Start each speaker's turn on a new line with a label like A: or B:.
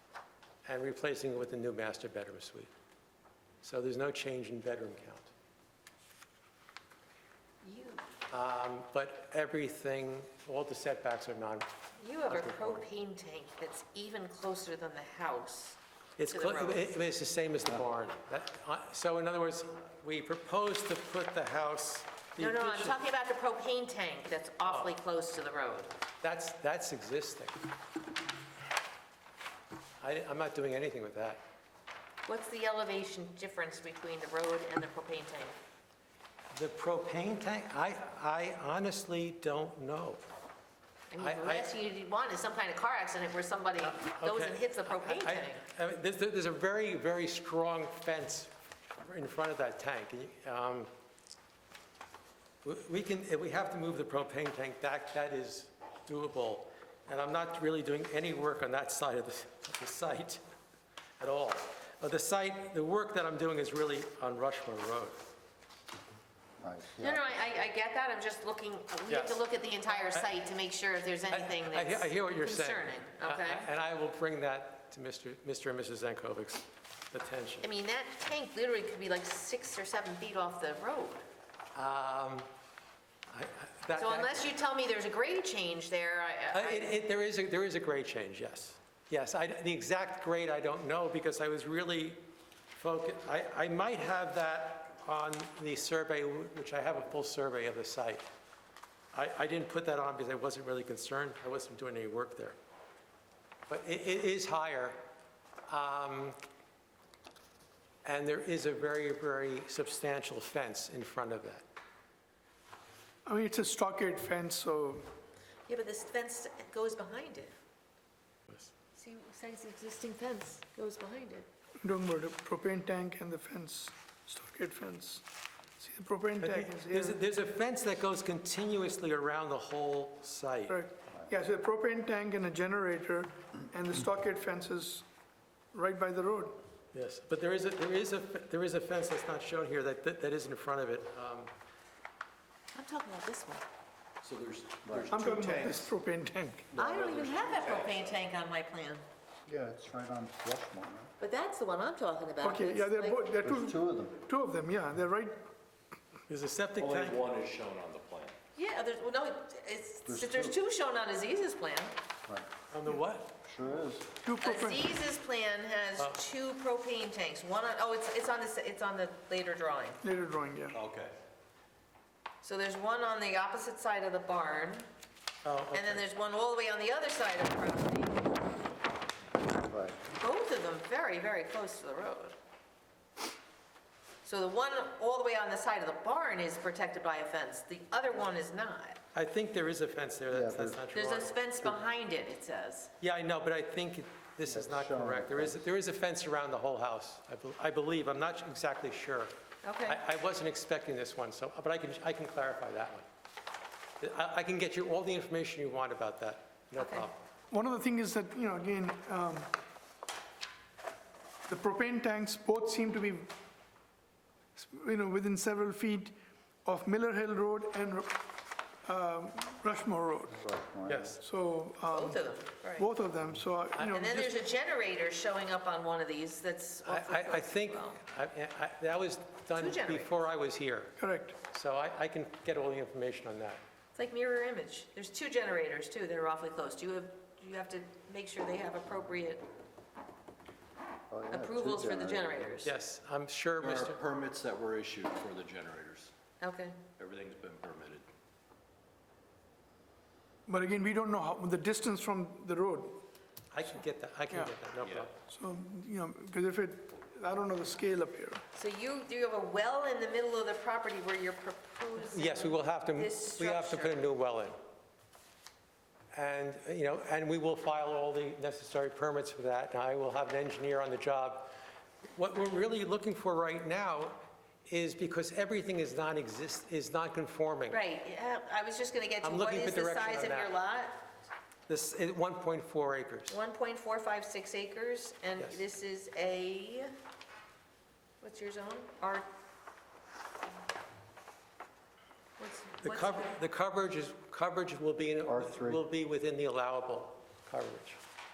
A: and replacing it with a new master bedroom suite. So there's no change in bedroom count.
B: You,
A: Um, But everything, all the setbacks are non,
B: you have a
A: Okay.
B: propane tank that's even closer than the house.
A: it's,
B: To the
A: cl-
B: road.
A: it- it's the same as the barn. That- uh, So in other words, we propose to put the house. the
B: No, no, I'm
A: addition-
B: talking about the propane tank that's
A: Oh.
B: awfully close to the road.
A: That's, that's existing. I, I'm not doing anything with that.
B: What's the elevation difference between the road and the propane tank?
A: The propane tank, I, I honestly don't know.
B: I mean,
A: I-
B: the
A: I-
B: last thing you'd want is some kind of car accident where somebody goes and
A: Okay.
B: hits the propane
A: I-
B: tank.
A: I mean, There's, there's a very, very strong fence in front of that tank. Um, we- We can, if we have to move the propane tank back, that is doable. And I'm not really doing any work on that side of the, of the site at all. Uh, The site, the work that I'm doing is really on Rushmore Road.
C: Right,
B: No,
C: yeah.
B: no, I, I- I get that, I'm just looking, we have to
A: Yes.
B: look at the entire site to make sure if there's
A: I-
B: anything
A: I hear-
B: that's
A: I hear what you're saying.
B: concerning,
A: I- I-
B: okay?
A: And I will bring that to Mr. Mr. and Mrs. Zankovic's attention.
B: I mean, that tank literally could be like six or seven feet off the road.
A: Um, I- I- that-
B: So
A: that-
B: unless you tell me there's a grade change there,
A: Uh,
B: I- I,
A: it- it- There is, a- there is a grade change, yes. Yes, I- the exact grade, I don't know, because I was really focused, I I might have that on the survey, wh- which I have a full survey of the site. I I didn't put that on because I wasn't really concerned, I wasn't doing any work there. But it it is higher, um, and there is a very, very substantial fence in front of that.
D: I mean, it's a stockade fence, so
B: yeah, but this fence goes behind it.
A: Yes.
B: See, says existing fence goes behind it.
D: don't worry, the propane tank and the fence, stockade fence. See, the propane tank is
A: There's a-
D: here,
A: There's a fence that goes continuously around the whole site.
D: correct? Yeah, so the propane tank and a generator, and the stockade fence is right by the road.
A: Yes, but there is, a there is a, there is a fence that's not shown here that, that that is in front of it. Um,
B: I'm talking about this one.
E: So there's, there's
D: I'm
E: two
D: talking about this
E: tanks.
D: propane tank.
B: I don't even have that propane tank on my plan,
C: Yeah, it's right on Rushmore. right?
B: but that's the one I'm talking about.
D: Okay,
B: It's
D: yeah, they're
B: like-
D: both, they're
C: There's
D: two,
C: two of them.
D: two of them, yeah, they're right,
A: There's a septic
E: Only
A: tank.
E: one is shown on the plan.
B: Yeah, there's, well, no, it- it's,
C: There's
B: there's two shown on Aziz's plan.
C: Right,
A: On the what?
C: sure is.
D: two propane. Oh.
B: Aziz's plan has two propane tanks, one on, oh, it's, it's on this, it's on the later drawing.
D: Later drawing, yeah.
E: Okay.
B: So there's one on the opposite side of the barn,
A: Oh,
B: and then there's one all the way on the other side of the property.
C: Right,
B: Both of them very, very close to the road. So the one all the way on the side of the barn is protected by a fence, the other one is not.
A: I think there is a fence there, that's, that's not
B: There's a
A: drawn.
B: fence behind it, it says.
A: Yeah, I know, but I think it- this is
C: That's
A: not
C: shown on the
A: correct. There is, there is a fence around the whole house, I bel- I believe, I'm not exactly sure.
B: Okay.
A: I, I wasn't expecting this one, so, but I can, I can clarify that one. I, I can get you all the information you want about that, no
B: Okay.
A: problem.
D: One of the things is that, you know, again, um, the propane tanks both seem to be, you know, within several feet of Miller Hill Road and um, Rushmore Road.
C: Rushmore.
A: Yes.
D: So, um,
B: Both of them, right.
D: both of them, so, uh, you know,
B: And then there's
D: just-
B: a generator showing up on one of these that's
A: I,
B: off the
A: I- I
B: road as
A: think,
B: well.
A: I- I- that was done
B: Two generators.
A: before I was here,
D: correct.
A: so I, I can get all the information on that.
B: It's like mirror image. There's two generators too that are awfully close. Do you have, you have to make sure they have appropriate
C: Oh, yeah, two
B: approvals for the generators?
C: generators.
A: Yes, I'm sure,
E: There are
A: Mr.,
E: permits that were issued for the generators.
B: Okay.
E: Everything's been permitted.
D: But again, we don't know how, the distance from the road.
A: I can get that, I can
D: Yeah.
A: get that, no problem.
D: So, you know, because if it, I don't know the scale up here.
B: So you, do you have a well in the middle of the property where you're proposing?
A: Yes, we will have to,
B: This
A: we have to put a
B: structure.
A: new well in. And, you know, and we will file all the necessary permits for that, and I will have an engineer on the job. What we're really looking for right now is because everything is non-exist, is non-conforming.
B: Right, yeah, I was just gonna get to,
A: I'm
B: what
A: looking
B: is
A: for
B: the
A: direction
B: size
A: on
B: of your
A: that.
B: lot?
A: This is 1.4 acres.
B: 1.456 acres, and
A: Yes.
B: this is a, what's your zone? R? What's-
A: The
B: what's-
A: cover, the coverage is, coverage will be, in-
C: R3.
A: will be within the allowable coverage.